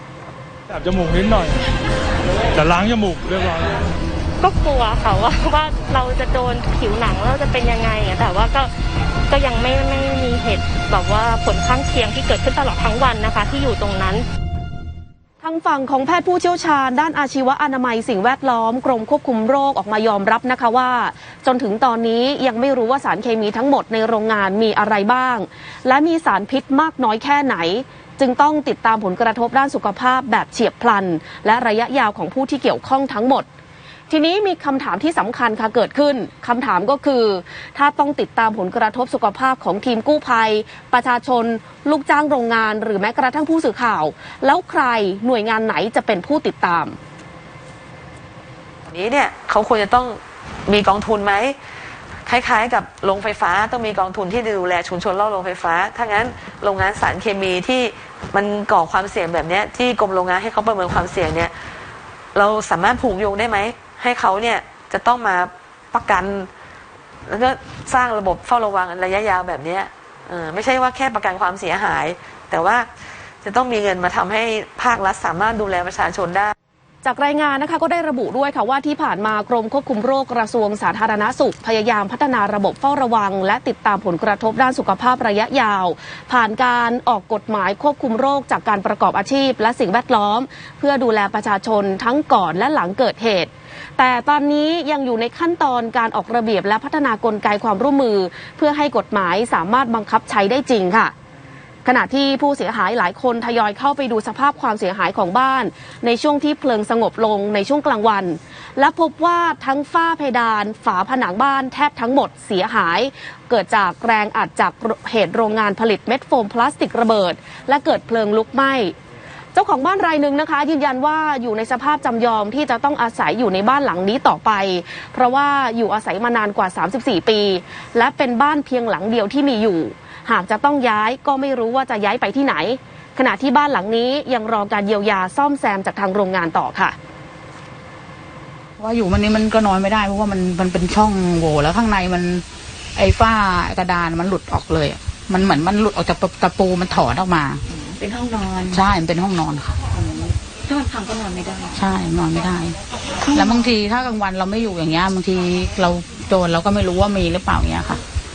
แสบจมูกนิดหน่อยแต่ล้างจมูกเรียบร้อยแล้วก็กลัวค่ะว่าว่าเราจะโดนผิวหนังแล้วเราจะเป็นยังไงอะแต่ว่าก็ก็ยังไม่ไม่มีเหตุแบบว่าผลข้างเคียงที่เกิดขึ้นตลอดทั้งวันนะคะ ที่อยู่ตรงนั้นทาง ฝั่งของแพทย์ผู้เชี่ยวชาญ ด้านอาชีวะอนามัยสิ่งแวดล้อมกรมควบคุมโรคออกมายอมรับนะคะว่า จนถึงตอนนี้ยังไม่รู้ว่าสารเคมีทั้งหมดในโรงงานมีอะไรบ้าง และมีสารพิษมากน้อยแค่ไหน จึงต้องติดตามผลกระทบด้านสุขภาพแบบเฉียบพลัน และระยะยาวของผู้ที่เกี่ยวข้องทั้งหมด ทีนี้มีคำถามที่สำคัญค่ะเกิดขึ้นคำถามก็คือ ถ้าต้องติดตามผลกระทบสุขภาพของทีมกู้ภัย ประชาชน ลูกจ้างโรงงาน หรือแม้กระทั่งผู้สื่อข่าว แล้วใครหน่วยงานไหนจะเป็นผู้ติดตามนี้เนี่ยเขาควรจะต้องมีกองทุนไหมคล้ายๆ กับโรงไฟฟ้าต้องมีกองทุนที่ดูแลชุมชนรอบโรงไฟฟ้า ถ้างั้นโรงงานสารเคมีที่มันก่อความเสี่ยงแบบนี้ที่กรมโรงงานให้เขาประเมินความเสี่ยงเนี่ยเราสามารถผูกโยงได้ไหม ให้เขาเนี่ยจะต้องมาประกัน แล้วก็สร้างระบบเฝ้าระวังระยะยาวแบบนี้ไม่ใช่ว่าแค่ประกันความเสียหาย แต่ว่าจะต้องมีเงินมาทำให้ภาครัฐสามารถดูแลประชาชนได้จากรายงานนะคะก็ได้ระบุด้วยค่ะว่าที่ผ่านมากรมควบคุมโรคกระทรวงสาธารณสุข พยายามพัฒนาระบบเฝ้าระวัง และติดตามผลกระทบด้านสุขภาพระยะยาว ผ่านการออกกฎหมายควบคุมโรคจากการประกอบอาชีพ และสิ่งแวดล้อม เพื่อดูแลประชาชนทั้งก่อนและหลังเกิดเหตุ แต่ตอนนี้ยังอยู่ในขั้นตอนการออกระเบียบและพัฒนากลไกความร่วมมือ เพื่อให้กฎหมายสามารถบังคับใช้ได้จริงค่ะขณะที่ผู้เสียหายหลายคนทยอยเข้าไปดูสภาพความเสียหายของบ้าน ในช่วงที่เพลิงสงบลงในช่วงกลางวัน และพบว่าทั้งฝ้าเพดาน ฝาผนังบ้านแทบทั้งหมดเสียหาย เกิดจากแรงอัดจากเหตุโรงงานผลิตเม็ดโฟมพลาสติกระเบิด และเกิดเพลิงลุกไหม้ จ้าของบ้านรายหนึ่งนะคะ ยืนยันว่าอยู่ในสภาพจำยอมที่จะต้องอาศัยอยู่ในบ้านหลังนี้ต่อไป เพราะว่าอยู่อาศัยมานานกว่า 34 ปี และเป็นบ้านเพียงหลังเดียวที่มีอยู่ หากจะต้องย้ายก็ไม่รู้ว่าจะย้ายไปที่ไหน ขณะที่บ้านหลังนี้ยังรอการเยียวยาซ่อมแซมจากทางโรงงานต่อค่ะว่าอยู่มันนี้มันก็นอนไม่ได้เพราะว่ามันมันเป็นช่องโหว่แล้วข้างในมัน ไอ้ฝ้ากระดานมันหลุดออกเลย มันเหมือนมันหลุดออกจากตะปูมันถอนออกมา เป็นห้องนอนใช่มันเป็นห้องนอนค่ะ ถ้ามันพังก็นอนไม่ได้ ใช่นอนไม่ได้ แล้วบางทีถ้ากลางวันเราไม่อยู่อย่างเงี้ยบางทีเราโดนเราก็ไม่รู้ว่ามีหรือเปล่าเงี้ยค่ะ